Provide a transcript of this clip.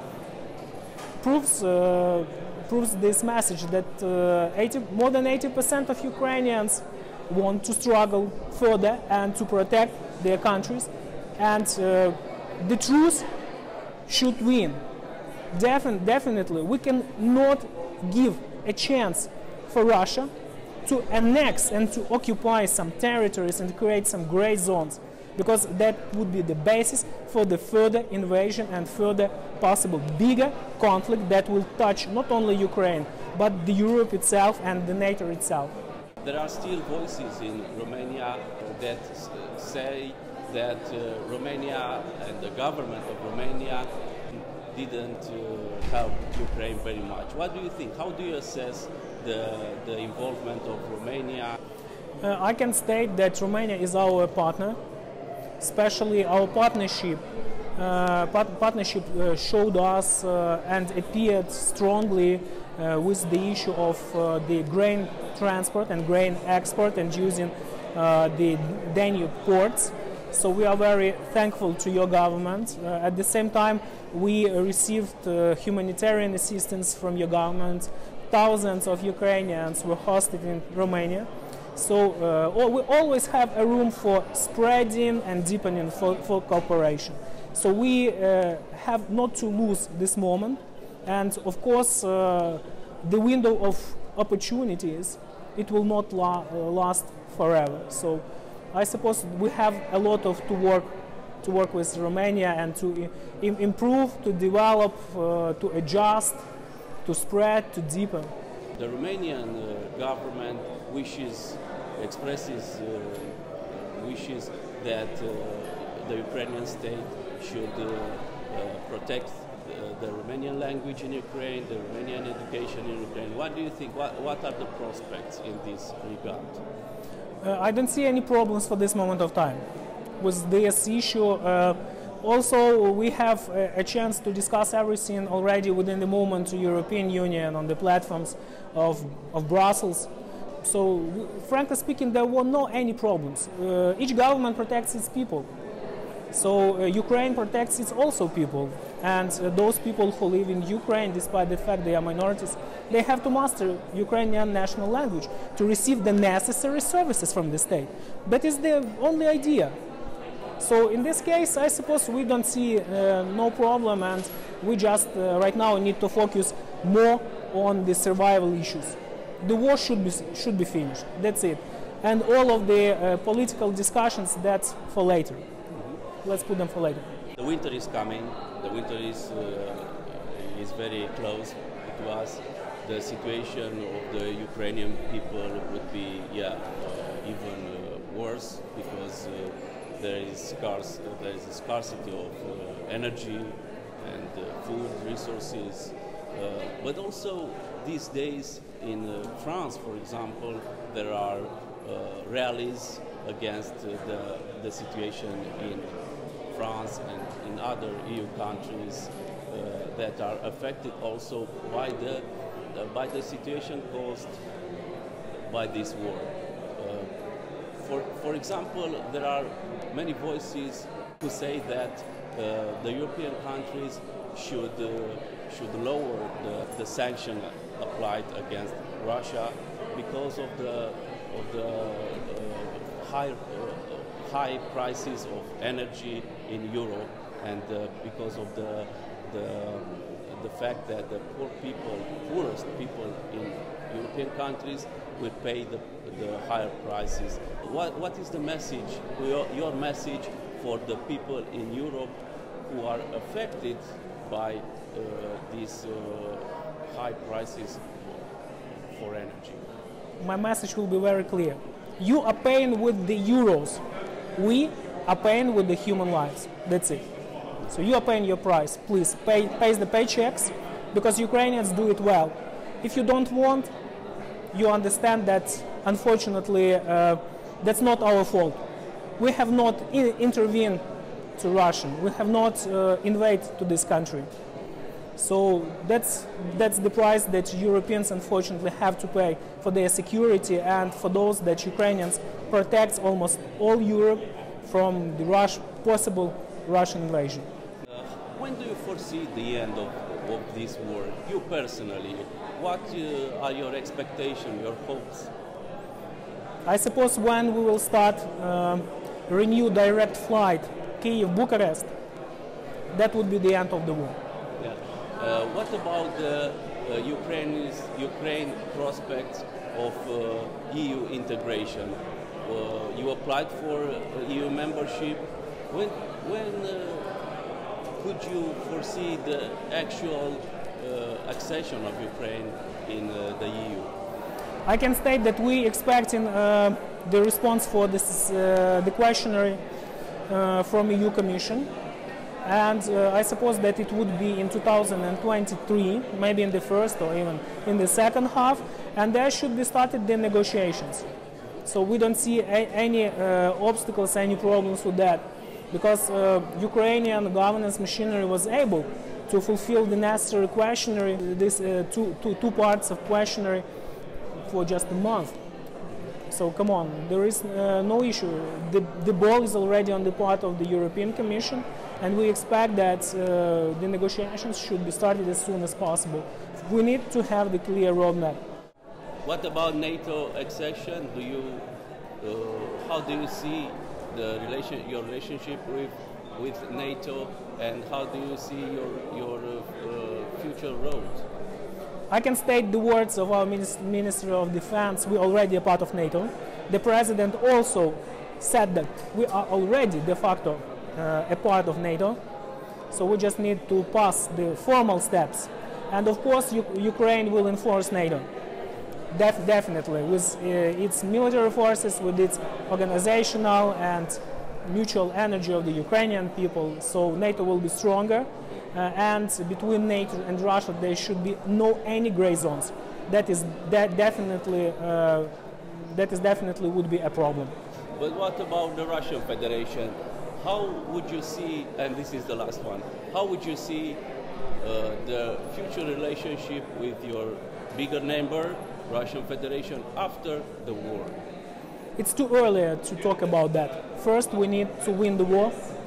proves uh, proves this message that uh, 80, more than 80% of Ukrainians want to struggle further and to protect their countries, and uh, the truth should win. Defin- definitely, we cannot give a chance for Russia to annex and to occupy some territories and create some gray zones because that would be the basis for the further invasion and further possible bigger conflict that will touch not only Ukraine but the Europe itself and the NATO itself. There are still voices in Romania that say that uh, Romania and the government of Romania didn't uh, help Ukraine very much. What do you think? How do you assess the, the involvement of Romania? Uh, I can state that Romania is our partner, especially our partnership. Uh, part- partnership uh, showed us uh, and appeared strongly uh, with the issue of uh, the grain transport and grain export and using the Danube ports. So we are very thankful to your government. Uh, at the same time, we received uh, humanitarian assistance from your government. Thousands of Ukrainians were hosted in Romania. So uh, we always have a room for spreading and deepening for, for cooperation. So we uh, have not to lose this moment, and of course, uh, the window of opportunities it will not la- uh, last forever. So I suppose we have a lot of to work to work with Romania and to improve, to develop, uh, to adjust, to spread, to deepen. The Romanian uh, government wishes, expresses uh, wishes that uh, the Ukrainian state should uh, uh, protect the, the Romanian language in Ukraine, the Romanian education in Ukraine. What do you think? What, what are the prospects in this regard? Uh, I don't see any problems for this moment of time with this issue. Also, we have a, a chance to discuss everything already within the movement to European Union on the platforms of, of Brussels. So, frankly speaking, there were no any problems. Uh, each government protects its people. So uh, Ukraine protects its also people, and uh, those people who live in Ukraine, despite the fact they are minorities, they have to master Ukrainian national language to receive the necessary services from the state. That is the only idea. So in this case, I suppose we don't see uh, no problem, and we just uh, right now need to focus more on the survival issues. The war should be should be finished. That's it, and all of the uh, political discussions that's for later. Let's put them for later. The winter is coming. The winter is uh, is very close to us. The situation of the Ukrainian people would be yeah uh, even uh, worse because uh, there is scarce there is a scarcity of uh, energy and uh, food resources. Uh, but also these days in France, for example, there are rallies against the, the situation in France and in other EU countries uh, that are affected also by the uh, by the situation caused by this war. Uh, for, for example, there are many voices who say that uh, the European countries should uh, should lower the, the sanction applied against Russia because of the of the uh, high uh, high prices of energy in Europe and uh, because of the the the fact that the poor people, poorest people in European countries will pay the, the higher prices. What, what is the message, your, your message for the people in Europe who are affected by uh, these uh, high prices for energy? My message will be very clear. You are paying with the euros. We are paying with the human lives. That's it. So you are paying your price. Please pay, pay the paychecks because Ukrainians do it well. If you don't want, you understand that unfortunately uh, that's not our fault. We have not I- intervened to Russia. We have not uh, invaded to this country. So that's that's the price that Europeans unfortunately have to pay for their security and for those that Ukrainians protect almost all Europe from the Rush, possible Russian invasion. Uh, when do you foresee the end of, of this war? You personally, what uh, are your expectations, your hopes? I suppose when we will start um, renew direct flight Kiev Bucharest, that would be the end of the war. Yeah. Uh, what about the uh, Ukraine's, Ukraine prospects of uh, EU integration? Uh, you applied for uh, EU membership. When, when could you foresee the actual accession of Ukraine in uh, the EU? I can state that we expecting uh, the response for this, uh, the questionnaire uh, from EU Commission, and uh, I suppose that it would be in 2023, maybe in the first or even in the second half, and there should be started the negotiations. So we don't see any uh, obstacles, any problems with that, because uh, Ukrainian governance machinery was able to fulfill the necessary questionnaire, this uh, two, two, two parts of questionnaire for just a month. So come on, there is uh, no issue. The, the ball is already on the part of the European Commission, and we expect that uh, the negotiations should be started as soon as possible. We need to have the clear roadmap. What about NATO accession? Do you, uh, how do you see the relation, your relationship with, with NATO, and how do you see your, your uh, uh, future road? I can state the words of our Minister of Defense. We're already a part of NATO. The President also said that we are already de facto uh, a part of NATO. So we just need to pass the formal steps. And of course, U- Ukraine will enforce NATO. Def- definitely, with uh, its military forces, with its organizational and mutual energy of the Ukrainian people. So NATO will be stronger, uh, and between NATO and Russia, there should be no any gray zones. That is that definitely uh, that is definitely would be a problem. But what about the Russian Federation? How would you see, and this is the last one, how would you see uh, the future relationship with your bigger neighbor, Russian Federation after the war? It's too early to talk about that. First, we need to win the war